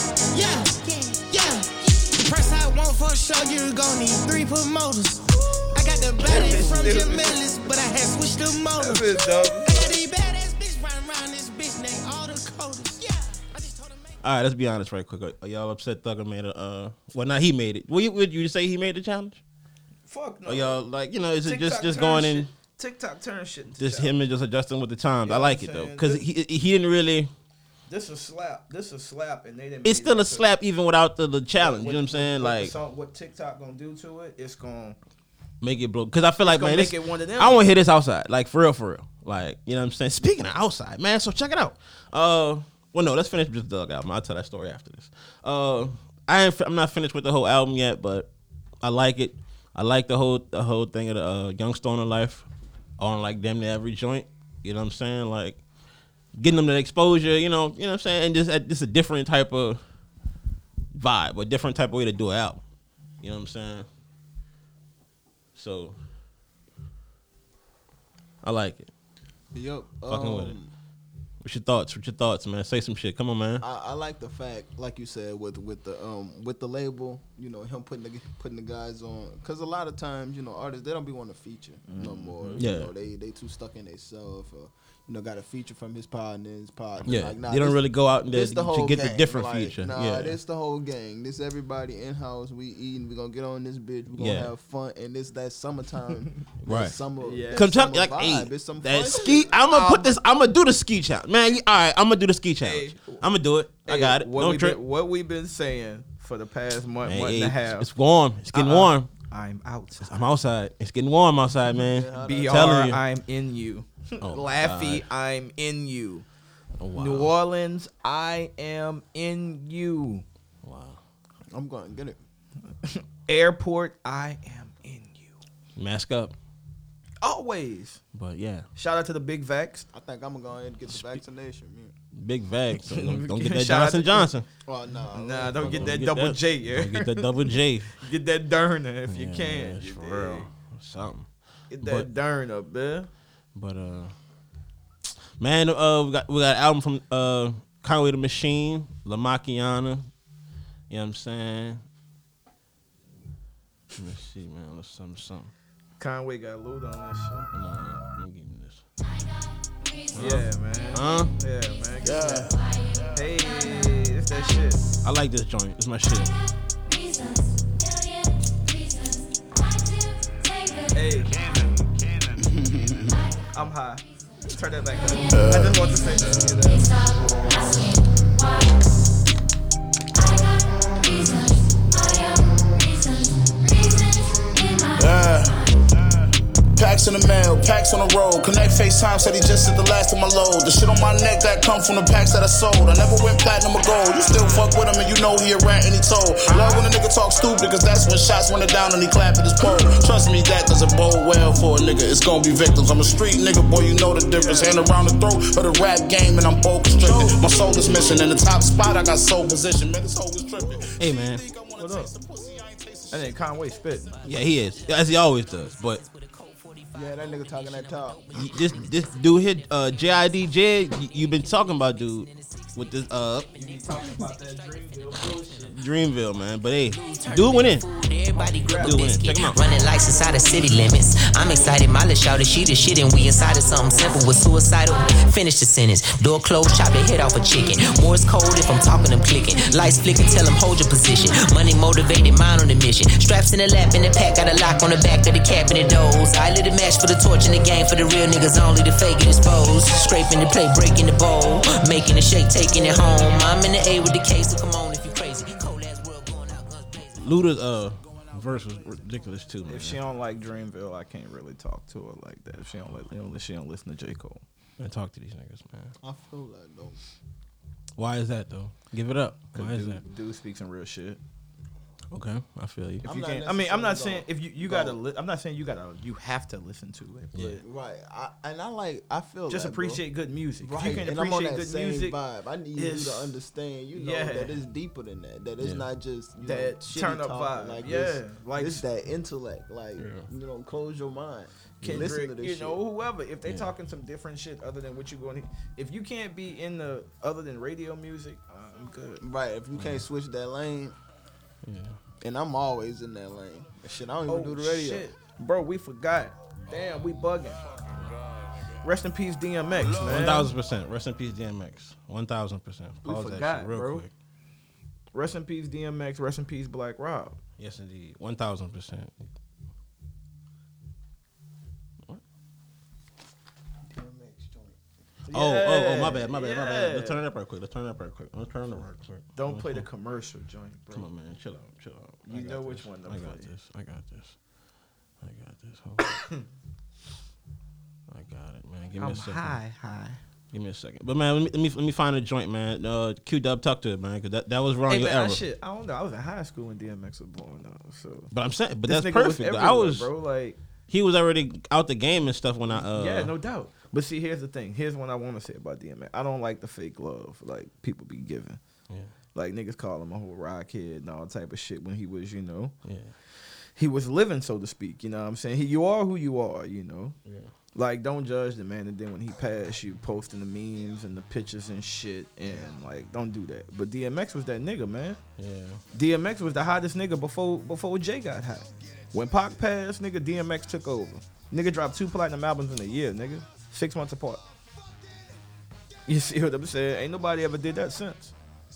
Yeah. Yeah. Yeah. Press I want for sure, you gon' need three promoters. I got the body from Jamelis, but I had switched the motor. I got these badass bitch riding around this bitch named all the coders. Yeah. I just told her, make All right, let's be honest, right quick. Are, are y'all upset Thugger made a? Uh, well, not he made it. Would you, would you say he made the challenge? Fuck no. Or y'all like you know? Oh, Is it just TikTok just turn going shit- in? TikTok turn shit. into Just child. him and just adjusting with the times. I Yeah, like I'm it though, saying because this- he he didn't really. This a slap. This a slap, and they didn't. It's still a slap even without the, the challenge. You know what I'm saying? what the Like song- what TikTok gonna do to it? It's gonna. make it blow. Because I feel like gonna man, this, make it one of them. I want to hear this outside. Like for real, for real. Like you know what I'm saying. Speaking of outside, man. So check it out. Uh, well, no, let's finish just Doug album. I'll tell that story after this. Uh, I ain't, fi- I'm not finished with the whole album yet, but I like it. I like the whole the whole thing of the uh, young stoner life on like damn near every joint. You know what I'm saying? Like getting them that exposure. You know, you know what I'm saying. And just uh, just a different type of vibe, a different type of way to do an album. You know what I'm saying? So I like it. yup. Fucking with it. um, What's your thoughts? What's your thoughts, man? Say some shit. Come on, man. I, I like the fact, like you said, with with the um with the label, you know, him putting the putting the guys on, because a lot of times, you know, artists they don't be want to feature no more. Mm-hmm. Yeah. you know, they they too stuck in themselves, or you know, got a feature from his partners, partner. Yeah, like, nah, they don't this- really go out and this to get the gang. different Like, feature. Nah, yeah, this the whole gang. This everybody in house. We eating. We gonna get on this bitch. We gonna Yeah. have fun. And this that summertime. Right. that Summer. Yeah. that Come tell me, summer like, hey, vibe. It's some that fun ski. shit. I'm gonna Um, put this. I'm gonna do the ski challenge, man. You, all right, I'm gonna do the ski challenge. Hey, I'm gonna do it. I got Hey, it. What Don't we trip. Been, what we've been saying for the past month, Hey, month hey, and a it's- half. it's warm. It's getting Uh-uh. warm. I'm out. I'm outside. It's getting warm outside, man. BR, telling you. I'm in you. Laffy, I'm in you. Oh, wow. New Orleans, I am in you. Wow. I'm gonna get it. Airport, I am in you. Mask up. Always. But yeah, Shout out to the big vax. I think I'm gonna go ahead and get the vaccination. Man. big vague. So don't, don't get that Shout Johnson out to- Johnson. Oh no. Nah, don't get that get double that. J. Yeah. Don't get that double J. Get that Derna if you Yeah, can. man, it's You for dig? real. Something. Get that Derna, man. But uh, man, uh, we got we got an album from uh Conway the Machine, La Machiana. You know what I'm saying? Let me see, man. Let's something something. Conway got lewd on that Nah, nah, let me give you this. shit. Yeah, man. Huh? Yeah, man. Yeah. Hey, it's that shit. I like this joint. It's my shit. Hey. I'm high. Turn that back up. I just want to say that. you know. Packs in the mail, packs on the road. Connect FaceTime said he just hit the last of my load. The shit on my neck that come from the packs that I sold. I never went platinum or gold. You still fuck with him and you know he a rat and he told. Love when a nigga talk stupid, cause that's when shots went down and he clap at his pole. Trust me, that doesn't bode well for a nigga. It's gonna be victims. I'm a street nigga, boy, you know the difference. Hand around the throat of the rap game and I'm bold constricted. My soul is missing. In the top spot, I got soul position. Man, this hoe is tripping. Hey, man. What up? That nigga Conway spitting. Yeah, he is. As he always does. But Yeah, that nigga talking that talk. y- this this dude here, uh, JID Jed, y- you been talking about dude with this uh Dreamville, man. But hey, dude went in. Everybody grab Do a it. biscuit. Check 'em out. Running lights inside the city limits. I'm excited. Molly shouted, she the shit, and we inside of something simple with suicidal. Finish the sentence. Door closed, chop your head off a chicken. More is cold if I'm talking, I'm clicking. Lights flicking, tell them hold your position. Money motivated, mind on the mission. Straps in the lap, in the pack, got a lock on the back of the cabinet doors. I lit a match for the torch in the game for the real niggas, only the fake get exposed. Scraping the plate, breaking the bowl, making the shake, taking it home. I'm in the A with the case, so come on if you crazy. Cold ass world going out, guns blazing. Luda's uh verse was ridiculous too, man. If she don't like Dreamville, I can't really talk to her like that. If she don't like, if she don't listen to J Cole. Man, talk to these niggas, man. I feel like though. Why is that though? Give it up. Why is that? Dude, dude speaks some real shit. Okay, I feel you. If I'm you not can't, I mean, I'm not necessarily saying if you you gonna- gotta. Li- I'm not saying you gotta. You have to listen to it. But Right. I, and I like. I feel Just that, bro. appreciate good music. If Right. You can and appreciate I'm on that good same music. vibe. I need you to Yes. understand. You know Yeah. that it's deeper than that. That it's Yeah. not just you That know, shitty turn up talking, vibe. Like Yeah, It's, like- it's that intellect. Like you know, close your mind. Listen Kendrick, to this you shit. know, whoever. If they talking some different shit other than what you going, if you can't be in the other than radio music, I'm good. Right. If you can't switch that lane, Yeah. and I'm always in that lane. Shit, I don't Oh, even do the radio. bro, we forgot. Damn, we bugging. Rest in peace, DMX, One man. thousand percent. Rest in peace, DMX. One thousand percent. We Pause that forgot, shit real bro. quick. Rest in peace, DMX. Rest in peace, Black Rob. Yes, indeed. One thousand percent. Oh, oh, oh, my bad, my bad, my bad. Let's turn it up right quick. Let's turn it up right quick. Let's turn it up right quick. Don't Let's play the turn- commercial joint, bro. Come on, man. Chill out, chill out. I You got know this. which one to I got play. this. I got this. I got this. Hold on. I got it, man. Give me a second. high. Give me a second. But man, let me let me, let me find a joint, man. Uh, Q Dub, talk to it, man, because that, that was wrong. Hey, your man, I, era. shit, I don't know. I was in high school when DMX was blowing up, so. But I'm saying, but This that's nigga was perfect. though. I everywhere, was, bro. Like, he was already out the game and stuff when I, uh, yeah, no doubt. But see, here's the thing. Here's what I want to say about DMX. I don't like the fake love like people be giving. yeah, Like niggas call him a whole rock kid and all type of shit when he was, you know, yeah, he was living, so to speak. You know what I'm saying? He, you are who you are, you know? yeah. Like, don't judge the man. And then when he passed, you posting the memes and the pictures and shit. And, like, don't do that. But DMX was that nigga, man. yeah. DMX was the hottest nigga before before Jay got hot. When Pac passed, nigga, DMX took over. Nigga dropped two platinum albums in a year, nigga. Six months apart. You see what I'm saying? Ain't nobody ever did that since.